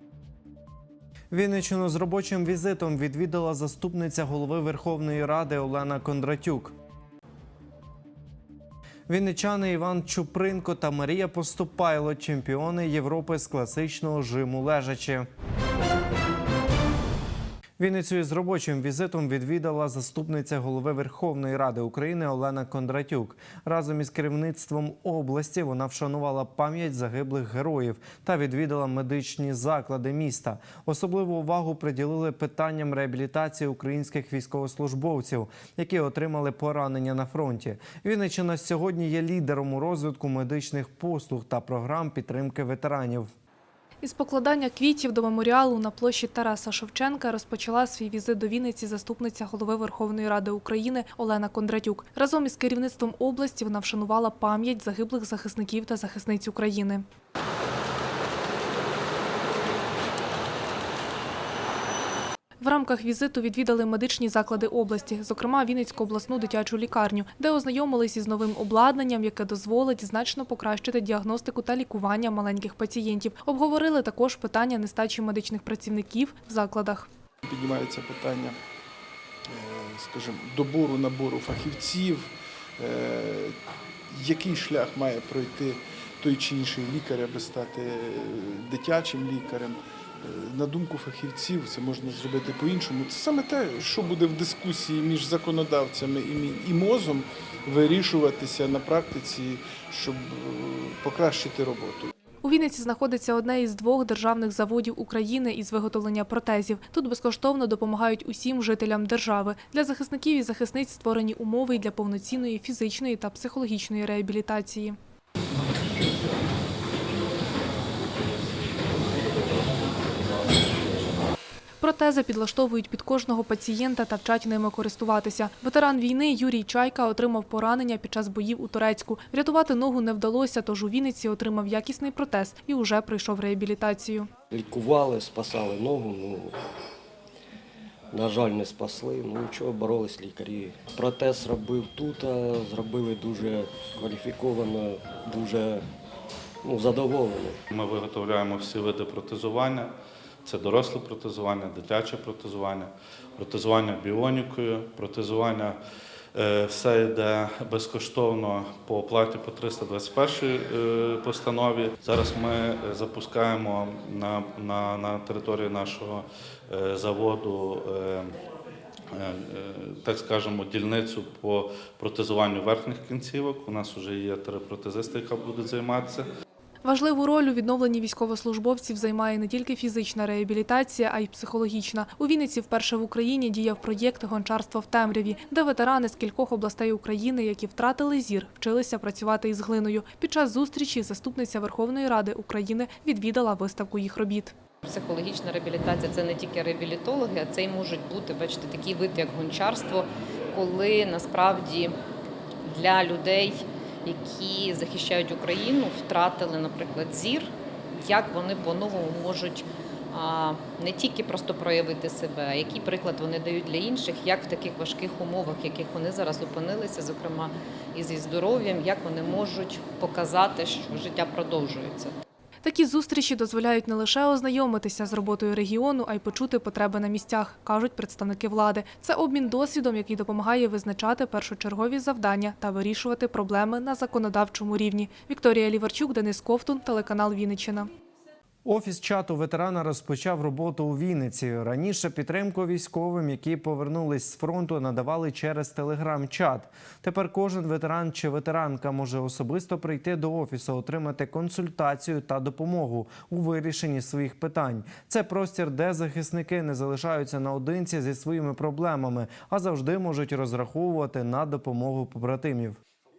Вінничину з робочим візитом відвідала заступниця голови Верховної Ради Олена Кондратюк. Вінничани Іван Чупринко та Марія Поступайло чемпіони Європи з класичного жиму лежачі. Вінницю з робочим візитом відвідала заступниця голови Верховної Ради України Олена Кондратюк. Разом із керівництвом області вона вшанувала пам'ять загиблих героїв та відвідала медичні заклади міста. Особливу увагу приділили питанням реабілітації українських військовослужбовців, які отримали поранення на фронті. Вінниччина сьогодні є лідером у розвитку медичних послуг та програм підтримки ветеранів. Із покладання квітів до меморіалу на площі Тараса Шевченка розпочала свій візит до Вінниці заступниця голови Верховної Ради України Олена Кондратюк. Разом із керівництвом області вона вшанувала пам'ять загиблих захисників та захисниць України. В рамках візиту відвідали медичні заклади області, зокрема Вінницьку обласну дитячу лікарню, де ознайомились із новим обладнанням, яке дозволить значно покращити діагностику та лікування маленьких пацієнтів. Обговорили також питання нестачі медичних працівників в закладах. Піднімається питання, е, скажімо, добору набору фахівців, е, який шлях має пройти той чи інший лікар, аби стати е, дитячим лікарем. Е, На думку фахівців, це можна зробити по-іншому. Це саме те, що буде в дискусії між законодавцями і мозом вирішуватися на практиці, щоб е, покращити роботу. У Вінниці знаходиться одне із двох державних заводів України із виготовлення протезів. Тут безкоштовно допомагають усім жителям держави. Для захисників і захисниць створені умови для повноцінної фізичної та психологічної реабілітації. Протези підлаштовують під кожного пацієнта та вчать ними користуватися. Ветеран війни Юрій Чайка отримав поранення під час боїв у Турецьку. Врятувати ногу не вдалося, тож у Вінниці отримав якісний протез і уже пройшов реабілітацію. Лікували, спасали ногу. Ну, на жаль, не спасли. Ну нічого, боролись лікарі. Протез робив тут, а зробили дуже кваліфіковано, дуже ну, задоволені. Ми виготовляємо всі види протезування. Це доросле протезування, дитяче протезування, протезування біонікою, протезування е, все йде безкоштовно по оплаті по 321 е, постанові. Зараз ми е, запускаємо на, на, на території нашого заводу. Так скажемо, дільницю по протезуванню верхніх кінцівок. У нас вже є три протезисти, яка будуть займатися. Важливу роль у відновленні військовослужбовців займає не тільки фізична реабілітація, а й психологічна. У Вінниці вперше в Україні діяв проєкт Гончарство в темряві, де ветерани з кількох областей України, які втратили зір, вчилися працювати із глиною. Під час зустрічі заступниця Верховної Ради України відвідала виставку їх робіт. Психологічна реабілітація це не тільки реабілітологи, а це й можуть бути, бачите, такий вид, як гончарство, коли насправді для людей, які захищають Україну, втратили, наприклад, зір, як вони по-новому можуть не тільки просто проявити себе, а який приклад вони дають для інших, як в таких важких умовах, в яких вони зараз опинилися, зокрема і зі здоров'ям, як вони можуть показати, що життя продовжується. Такі зустрічі дозволяють не лише ознайомитися з роботою регіону, а й почути потреби на місцях, кажуть представники влади. Це обмін досвідом, який допомагає визначати першочергові завдання та вирішувати проблеми на законодавчому рівні. Вікторія Ліварчук, Денис Ковтун, телеканал Вінниччина. Офіс чату ветерана розпочав роботу у Вінниці. Раніше підтримку військовим, які повернулись з фронту, надавали через телеграм-чат. Тепер кожен ветеран чи ветеранка може особисто прийти до офісу, отримати консультацію та допомогу у вирішенні своїх питань. Це простір, де захисники не залишаються наодинці зі своїми проблемами, а завжди можуть розраховувати на допомогу побратимів.